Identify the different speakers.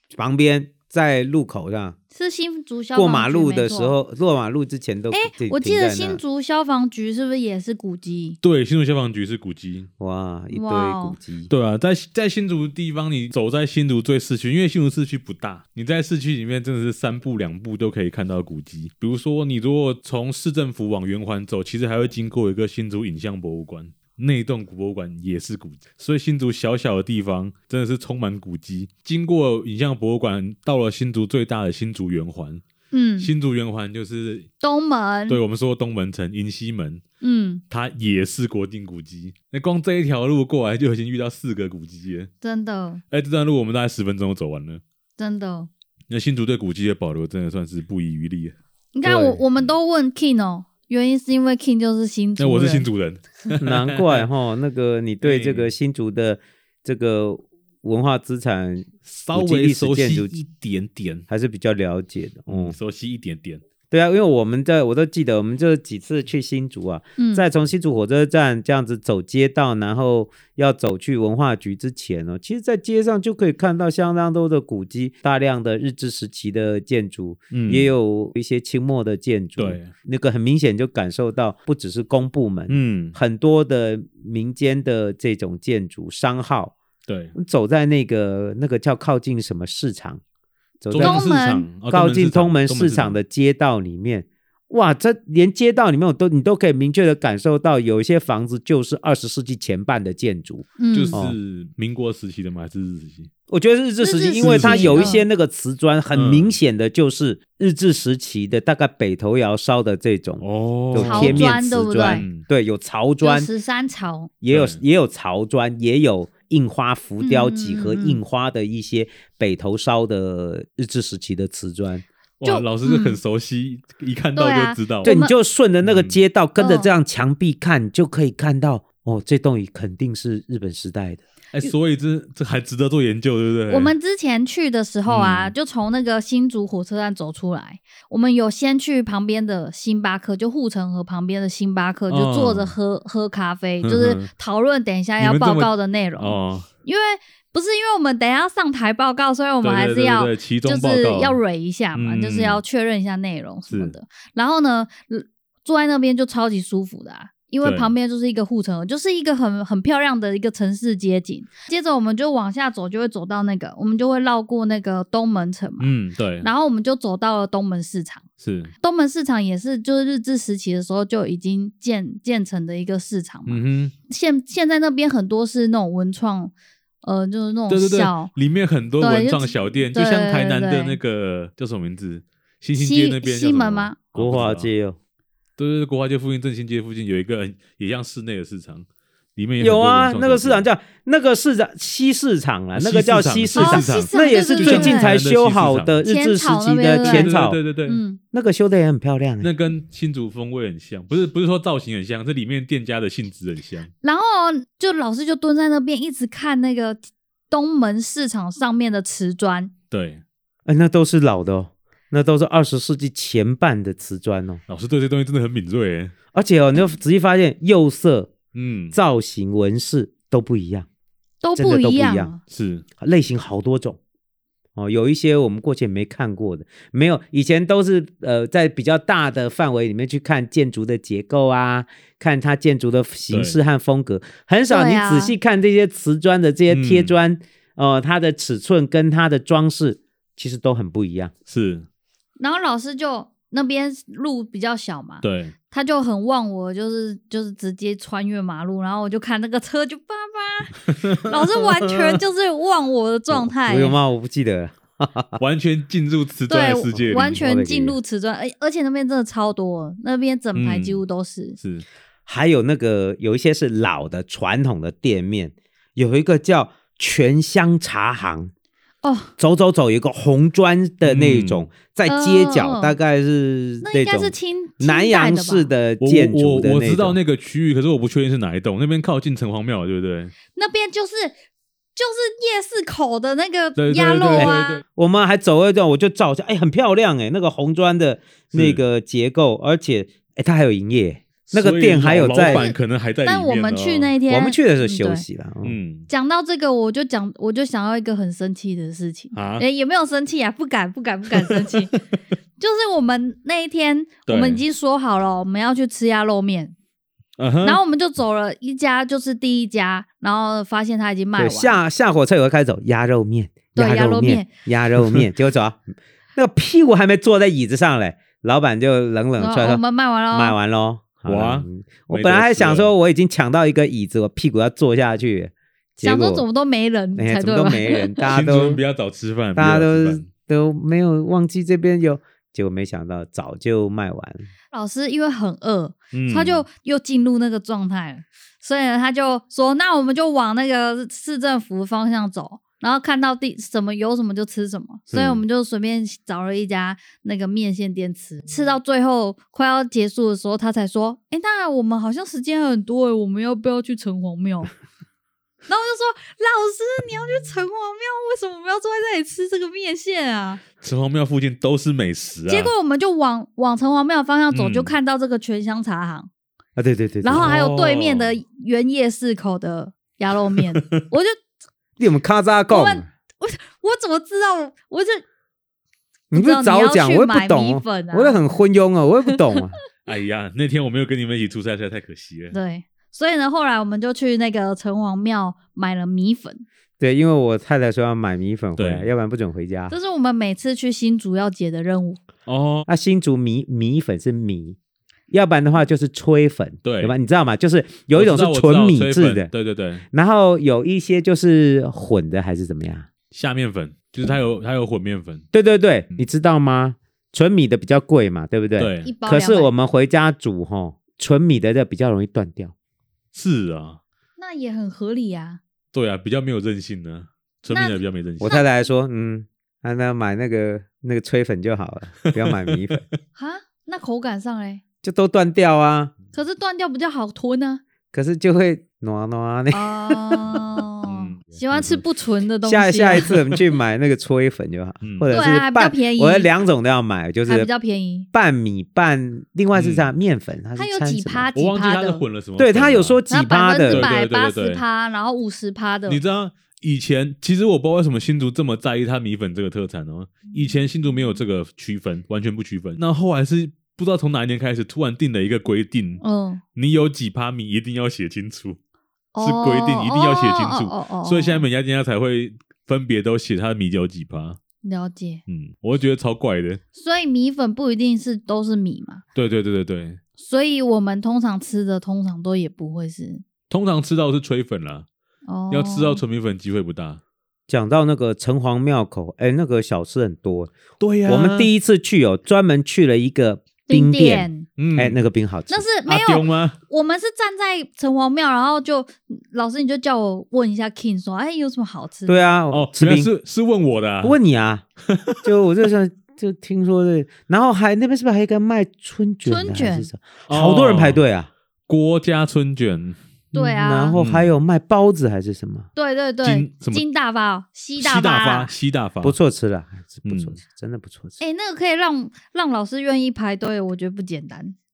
Speaker 1: 旁边在路口上
Speaker 2: 是新竹消防局
Speaker 1: 过马路的时，
Speaker 2: 没错
Speaker 1: 候，过马路之前都哎
Speaker 2: 我记得新竹消防局是不是也是古迹？
Speaker 3: 对，新竹消防局是古迹。
Speaker 1: 哇一堆
Speaker 2: 哇哦
Speaker 1: 古迹。
Speaker 3: 对啊，在在新竹地方，你走在新竹最市区，因为新竹市区不大，你在市区里面真的是三步两步都可以看到古迹。比如说，你如果从市政府往圆环走，其实还会经过一个新竹影像博物馆，那一栋博物馆也是古迹。所以新竹小小的地方真的是充满古迹。经过影像博物馆，到了新竹最大的新竹圆环，
Speaker 2: 嗯，
Speaker 3: 新竹圆环就是
Speaker 2: 东门，
Speaker 3: 对我们说东门城、银西门，
Speaker 2: 嗯，
Speaker 3: 它也是国定古迹。那光这一条路过来就已经遇到四个古迹了。
Speaker 2: 真的
Speaker 3: 哎，这段路我们大概十分钟就走完了。
Speaker 2: 真的。
Speaker 3: 那新竹对古迹的保留真的算是不遗余力。啊
Speaker 2: 你看
Speaker 1: 对
Speaker 2: 我我们都问 King 哦，原因是因为 King 就是新竹
Speaker 3: 那
Speaker 2: 人，
Speaker 3: 我是新竹人，
Speaker 1: 难怪哈，那个你对这
Speaker 3: 嗯
Speaker 1: 个新竹的这个文化资产
Speaker 3: 稍微熟悉一点点，
Speaker 1: 还是比较了解的。
Speaker 3: 嗯，
Speaker 1: 嗯，
Speaker 3: 熟悉一点点。
Speaker 1: 对啊，因为我们在我都记得，我们就几次去新竹啊，
Speaker 2: 嗯，
Speaker 1: 在从新竹火车站这样子走街道，然后要走去文化局之前哦，其实，在街上就可以看到相当多的古迹，大量的日治时期的建筑，
Speaker 3: 嗯
Speaker 1: 也有一些清末的建筑。
Speaker 3: 对，
Speaker 1: 那个很明显就感受到，不只是公部门，
Speaker 3: 嗯，
Speaker 1: 很多的民间的这种建筑商号，
Speaker 3: 对，
Speaker 1: 走在那个那个叫靠近什么市场，走
Speaker 3: 中
Speaker 1: 在
Speaker 3: 正
Speaker 2: 东
Speaker 3: 市场哦
Speaker 1: 靠近
Speaker 3: 东门
Speaker 1: 东门
Speaker 3: 市场
Speaker 1: 市场的街道里面，哇，这连街道里面我都你都可以明确的感受到，有一些房子就是二十世纪前半的建筑。
Speaker 2: 嗯
Speaker 3: 就是民国时期的嘛，还是日治时期？
Speaker 1: 我觉得日治时
Speaker 2: 日
Speaker 1: 期，
Speaker 2: 治
Speaker 1: 因为它
Speaker 3: 时期
Speaker 1: 有一
Speaker 2: 的
Speaker 1: 些那个瓷砖，很
Speaker 3: 嗯
Speaker 1: 明显的就是日治时期的，大概北头窑烧的这种，
Speaker 3: 哦
Speaker 1: 有
Speaker 2: 潮
Speaker 1: 贴面
Speaker 2: 砖对
Speaker 1: 瓷
Speaker 2: 不
Speaker 1: 砖，对，有潮
Speaker 2: 有
Speaker 1: 砖，
Speaker 2: 十三朝，
Speaker 1: 也有
Speaker 3: 对
Speaker 1: 也有潮砖，也有印花浮雕几何
Speaker 2: 嗯嗯嗯
Speaker 1: 印花的一些北头烧的日治时期的瓷砖，
Speaker 3: 哇，
Speaker 2: 就
Speaker 3: 老师就很
Speaker 2: 嗯
Speaker 3: 熟悉，一看到
Speaker 2: 对啊
Speaker 3: 就知道。
Speaker 1: 对，你
Speaker 2: 们
Speaker 1: 就顺着那个街道，跟着
Speaker 2: 嗯
Speaker 1: 这样墙壁看，你就可以看到哦，这栋肯定是日本时代的。
Speaker 3: 哎，所以这这还值得做研究，对不对？
Speaker 2: 我们之前去的时候啊，
Speaker 3: 嗯
Speaker 2: 就从那个新竹火车站走出来，我们有先去旁边的星巴克，就护城河旁边的星巴克，
Speaker 3: 哦
Speaker 2: 就坐着喝、喝咖啡，
Speaker 3: 嗯哼
Speaker 2: 就是讨论等一下
Speaker 3: 你
Speaker 2: 要
Speaker 3: 们这
Speaker 2: 报
Speaker 3: 么
Speaker 2: 告的内容。
Speaker 3: 哦，
Speaker 2: 因为不是因为我们等一下上台报告，所以我们还是要
Speaker 3: 对对对对对其
Speaker 2: 就
Speaker 3: 中报告
Speaker 2: 是要蕊一下嘛，
Speaker 3: 嗯
Speaker 2: 就是要确认一下内容什么的。然后呢，呃坐在那边就超级舒服的、啊。因为
Speaker 3: 对
Speaker 2: 旁边就是一个护城河，就是一个很很漂亮的一个城市街景。接着我们就往下走，就会走到那个，我们就会绕过那个东门城嘛，
Speaker 3: 嗯，对，
Speaker 2: 然后我们就走到了东门市场。
Speaker 3: 是，
Speaker 2: 东门市场也是就是日治时期的时候就已经建建成的一个市场嘛。
Speaker 3: 嗯
Speaker 2: 现现在那边很多是那种文创，呃，就是那
Speaker 3: 哼，对
Speaker 2: 种
Speaker 3: 对对
Speaker 2: 小，
Speaker 3: 里面很多
Speaker 2: 对
Speaker 3: 文
Speaker 2: 就
Speaker 3: 创
Speaker 2: 只
Speaker 3: 小店，就
Speaker 2: 对
Speaker 3: 像台南
Speaker 2: 对
Speaker 3: 的
Speaker 2: 对
Speaker 3: 那个叫什么名字？新兴街
Speaker 2: 西
Speaker 3: 那边叫
Speaker 2: 西
Speaker 3: 什么
Speaker 2: 门吗？？
Speaker 1: 国
Speaker 3: 不知道
Speaker 1: 华街哦，
Speaker 3: 对对对，国华街附近、振兴街附近有一个很也像室内的市场，里面
Speaker 1: 有啊，那个市场
Speaker 3: 叫
Speaker 1: 叫那个市场西市场啊，那个叫西
Speaker 3: 市
Speaker 1: 市
Speaker 2: 哦
Speaker 1: 场，
Speaker 2: 西市场
Speaker 1: 那也是
Speaker 2: 对对
Speaker 1: 最近
Speaker 2: 对
Speaker 1: 才
Speaker 3: 对对
Speaker 1: 修好的日治时期
Speaker 2: 浅
Speaker 1: 的浅草
Speaker 3: 对，对对对，
Speaker 2: 嗯，
Speaker 1: 那个修的也很漂亮欸。
Speaker 3: 那跟新竹风味很像，不是不是说造型很像，这里面店家的性质很像。
Speaker 2: 然后哦就老师就蹲在那边一直看那个东门市场上面的瓷砖，
Speaker 3: 对，
Speaker 1: 哎，那都是老的哦，那都是二十世纪前半的瓷砖哦。
Speaker 3: 老师对这东西真的很敏锐欸。
Speaker 1: 而且哦，你就仔细发现，釉色、
Speaker 3: 嗯，
Speaker 1: 造型、纹饰都不一样，
Speaker 2: 都
Speaker 1: 真的都不一
Speaker 2: 一样
Speaker 1: 样
Speaker 2: 啊。
Speaker 3: 是
Speaker 1: 类型好多种哦，有一些我们过去也没看过的，没有以前都是呃在比较大的范围里面去看建筑的结构啊，看它建筑的形式和风格，很少你
Speaker 2: 对啊
Speaker 1: 仔细看这些瓷砖的这些贴
Speaker 3: 嗯
Speaker 1: 砖，呃，它的尺寸跟它的装饰其实都很不一样。
Speaker 3: 是
Speaker 2: 然后老师就那边路比较小嘛，
Speaker 3: 对，
Speaker 2: 他就很忘我，就是就是直接穿越马路，然后我就看那个车就叭叭，老师完全 就是忘我的状态、
Speaker 1: 哦
Speaker 2: 欸
Speaker 1: 我有吗？我不记得了。
Speaker 3: 完全进入瓷砖的世界
Speaker 2: 啊对，
Speaker 3: 里，
Speaker 2: 完
Speaker 1: 我的
Speaker 2: 全
Speaker 1: 个
Speaker 2: 进入瓷砖，而而且那边真的超多，那边整排
Speaker 1: 嗯
Speaker 2: 几乎都是。
Speaker 3: 是
Speaker 1: 还有那个有一些是老的传统的店面，有一个叫全香茶行，
Speaker 2: 哦，
Speaker 1: 走走走，有一个红砖的
Speaker 3: 嗯
Speaker 1: 那种，在街角，
Speaker 2: 嗯
Speaker 1: 大概是
Speaker 2: 那
Speaker 1: 那
Speaker 2: 应该是
Speaker 1: 种
Speaker 2: 清清代
Speaker 1: 南洋
Speaker 2: 的吧
Speaker 1: 式的
Speaker 3: 我
Speaker 1: 建
Speaker 3: 我
Speaker 1: 筑的
Speaker 3: 我我知道
Speaker 1: 种
Speaker 3: 那个区域，可是我不确定是哪一栋，那边靠近城隍庙，对不对？
Speaker 2: 那边就是就是夜市口的那个
Speaker 3: 对对
Speaker 2: 鸭
Speaker 3: 对
Speaker 2: 肉
Speaker 3: 对对
Speaker 2: 啊，
Speaker 1: 我们还走了一段，我就照一下，哎，很漂亮哎，那个红砖的那个结构，而且哎，它还有营业，那个
Speaker 3: 所以
Speaker 1: 店还有
Speaker 3: 老
Speaker 1: 在
Speaker 3: 老板可能还在里面
Speaker 2: 但
Speaker 3: 哦。
Speaker 2: 我们去那一天，
Speaker 1: 我们去的时候休
Speaker 2: 嗯对
Speaker 1: 息了，嗯
Speaker 3: 嗯
Speaker 2: 讲到这个，我就讲，我就想要一个很生气的事情，
Speaker 3: 啊
Speaker 2: 诶也没有生气啊，不敢，不敢，不敢生 气。就是我们那一天，
Speaker 3: 对
Speaker 2: 我们已经说好了，我们要去吃鸭肉面，
Speaker 3: 嗯哼，
Speaker 2: 然后我们就走了一家，就是第一家，然后发现他已经卖
Speaker 1: 对，
Speaker 2: 完，
Speaker 1: 下下火车以后开始走鸭肉面，
Speaker 2: 对
Speaker 1: 鸭
Speaker 2: 鸭
Speaker 1: 肉
Speaker 2: 肉
Speaker 1: 面
Speaker 2: 面，
Speaker 1: 鸭 肉面，结果走啊，那个屁股还没坐在椅子上嘞，老板就冷
Speaker 2: 然
Speaker 1: 冷地
Speaker 2: 后
Speaker 1: 说
Speaker 2: 哦我们卖完了，
Speaker 1: 卖，完喽。好了
Speaker 3: 哇
Speaker 1: 嗯我
Speaker 3: 没
Speaker 1: 本来
Speaker 3: 得
Speaker 1: 还
Speaker 3: 吃啊
Speaker 1: 想
Speaker 3: 了
Speaker 1: 说我已经抢到一个椅子，我屁股要坐下去，结
Speaker 2: 想
Speaker 1: 果
Speaker 2: 说怎么都没人
Speaker 1: 哎
Speaker 2: 才
Speaker 1: 怎么
Speaker 2: 对
Speaker 1: 都
Speaker 2: 吧？
Speaker 1: 没人，大家
Speaker 3: 新竹人
Speaker 1: 都
Speaker 3: 比较早吃饭，
Speaker 1: 大家
Speaker 3: 比较早吃
Speaker 1: 都
Speaker 3: 饭
Speaker 1: 都没有忘记这边有，结果没想到早就卖完，
Speaker 2: 老师因为很饿，
Speaker 3: 嗯
Speaker 2: 他就又进入那个状态了，所以呢，他就说：“那我们就往那个市政府方向走，然后看到地什么有什么就吃什么。”所以我们
Speaker 3: 嗯
Speaker 2: 就随便找了一家那个面线店吃，吃到最后快要结束的时候，他才说：“哎、那我们好像时间很多诶，我们要不要去城隍 庙？”然后我就说：“老师，你要去城隍庙，为什么我们要坐在这里吃这个面线啊？”
Speaker 3: 城隍庙附近都是美食啊。
Speaker 2: 结果我们就往往城隍庙的方向走，
Speaker 3: 嗯
Speaker 2: 就看到这个全香茶行。
Speaker 1: 啊对对对，对
Speaker 2: 然后还有对面的
Speaker 3: 哦
Speaker 2: 原夜市口的鸭肉 面，我就
Speaker 1: 你们咔嚓
Speaker 2: 我
Speaker 1: 供，
Speaker 2: 们我怎么知道？我就
Speaker 1: 你不
Speaker 2: 知道
Speaker 1: 是早
Speaker 2: 要
Speaker 1: 讲，
Speaker 2: 去
Speaker 1: 我也
Speaker 2: 买
Speaker 1: 不懂
Speaker 2: 米粉
Speaker 1: 哦，
Speaker 2: 啊
Speaker 1: 我也很昏庸啊，我也不懂啊。
Speaker 3: 哎呀，那天我没有跟你们一起出差，实在太可惜了。
Speaker 2: 对，所以呢，后来我们就去那个城隍庙买了米粉，
Speaker 1: 对，因为我太太说要买米粉回来，
Speaker 3: 对
Speaker 1: 要不然不准回家
Speaker 2: 这。是我们每次去新竹要解的任务。
Speaker 3: 哦，
Speaker 1: 啊，新竹米米粉是米，要不然的话就是吹粉，
Speaker 3: 对
Speaker 1: 吧？你知道吗？就是有一种
Speaker 3: 我
Speaker 1: 是
Speaker 3: 知道我知道
Speaker 1: 纯米
Speaker 3: 吹
Speaker 1: 制
Speaker 3: 粉
Speaker 1: 的，
Speaker 3: 对对对，
Speaker 1: 然后有一些就是混的还是怎么样？
Speaker 3: 下面粉就是它
Speaker 1: 嗯
Speaker 3: 有它有混面粉，
Speaker 1: 对对对，
Speaker 3: 嗯
Speaker 1: 你知道吗？纯米的比较贵嘛，对不对？。
Speaker 3: 对
Speaker 2: 一，包
Speaker 1: 可是
Speaker 2: 200
Speaker 1: 我们回家煮吼，纯米的这比较容易断掉。
Speaker 3: 是啊，
Speaker 2: 那也很合理啊，
Speaker 3: 对啊，比较没有韧性呢，纯米的比较没韧性
Speaker 1: 我。太太还说，嗯，啊、那买那个那个吹粉就好了，不要买米 粉，
Speaker 2: 哈，那口感上嘞，
Speaker 1: 就都断掉啊。
Speaker 2: 可是断掉比较好吞 啊。
Speaker 1: 可是就会 暖暖呢。
Speaker 2: 哦
Speaker 3: 嗯，
Speaker 2: 喜欢吃不纯的东西啊、
Speaker 1: 下下一次我们去买那个搓衣粉就好，
Speaker 3: 嗯
Speaker 1: 或者
Speaker 2: 对
Speaker 1: 是
Speaker 2: 啊还比较
Speaker 1: 拌，
Speaker 2: 便宜
Speaker 1: 我有两种都要买，就
Speaker 2: 还
Speaker 1: 是
Speaker 2: 比较便宜。
Speaker 1: 拌米拌，另外
Speaker 3: 嗯
Speaker 1: 是啥面粉，它
Speaker 2: 它
Speaker 1: 是
Speaker 2: 有
Speaker 1: 掺
Speaker 2: 几
Speaker 1: 什么
Speaker 2: 趴
Speaker 3: 我
Speaker 2: 几
Speaker 3: 忘记
Speaker 2: 趴
Speaker 3: 它是
Speaker 2: 的，
Speaker 3: 混了什么粉啊了。
Speaker 1: 对，它有说几
Speaker 2: 然后
Speaker 1: 趴
Speaker 2: 百分之
Speaker 1: 的，
Speaker 2: 百
Speaker 3: 对对对
Speaker 2: 八十
Speaker 3: 对
Speaker 2: 趴，然后五十趴的，
Speaker 3: 你知道以前其实我不知道为什么新竹这么在意它米粉这个特产哦。以前新竹没有这个区分，完全不区分。那后来是不知道从哪一年开始，突然定了一个规定，
Speaker 2: 嗯，
Speaker 3: 你有几趴米一定要写清楚，是规定一定要写清楚。
Speaker 2: 哦哦哦哦
Speaker 3: 所以现在每家店家才会分别都写它的米有几趴。
Speaker 2: 了解，
Speaker 3: 嗯，我就觉得超怪的。
Speaker 2: 所以米粉不一定是都是米嘛，
Speaker 3: 对对对对对，
Speaker 2: 所以我们通常吃的通常都也不会是
Speaker 3: 通常吃到的是吹粉啦，
Speaker 2: 哦，
Speaker 3: 要吃到纯米粉机会不大。
Speaker 1: 讲到那个城隍庙口，哎，那个小吃很多。
Speaker 3: 对啊
Speaker 1: 我们第一次去有专门去了一个
Speaker 2: 冰
Speaker 1: 冰店，
Speaker 2: 店，
Speaker 3: 嗯
Speaker 1: 哎，那个冰好吃
Speaker 2: 那。是没
Speaker 3: 阿丢
Speaker 2: 有，
Speaker 3: 吗？
Speaker 2: 我们是站在城隍庙，然后就老师你就叫我问一下 King 说，哎，有什么好吃？
Speaker 1: 对啊，
Speaker 3: 哦，
Speaker 1: 吃
Speaker 3: 原来
Speaker 1: 冰
Speaker 3: 是是问我的、啊，
Speaker 1: 不问你啊，就我就想就听说这，然后还那边是不是还有一个卖春卷的？
Speaker 2: 春卷
Speaker 1: 还是什么，好多人排队啊。
Speaker 3: 国哦家春卷，
Speaker 2: 对啊
Speaker 1: 嗯然后还有卖包子还是什么，
Speaker 2: 对对对
Speaker 3: 金，什么
Speaker 2: 金大发哦，西
Speaker 3: 西
Speaker 2: 大
Speaker 3: 大
Speaker 2: 发
Speaker 3: 发，
Speaker 2: 啦。
Speaker 3: 西大发，
Speaker 1: 不错吃了，还是不错
Speaker 3: 嗯
Speaker 1: 吃，真的不错吃。
Speaker 2: 哎，那个可以让让老师愿意排队，我觉得不简单。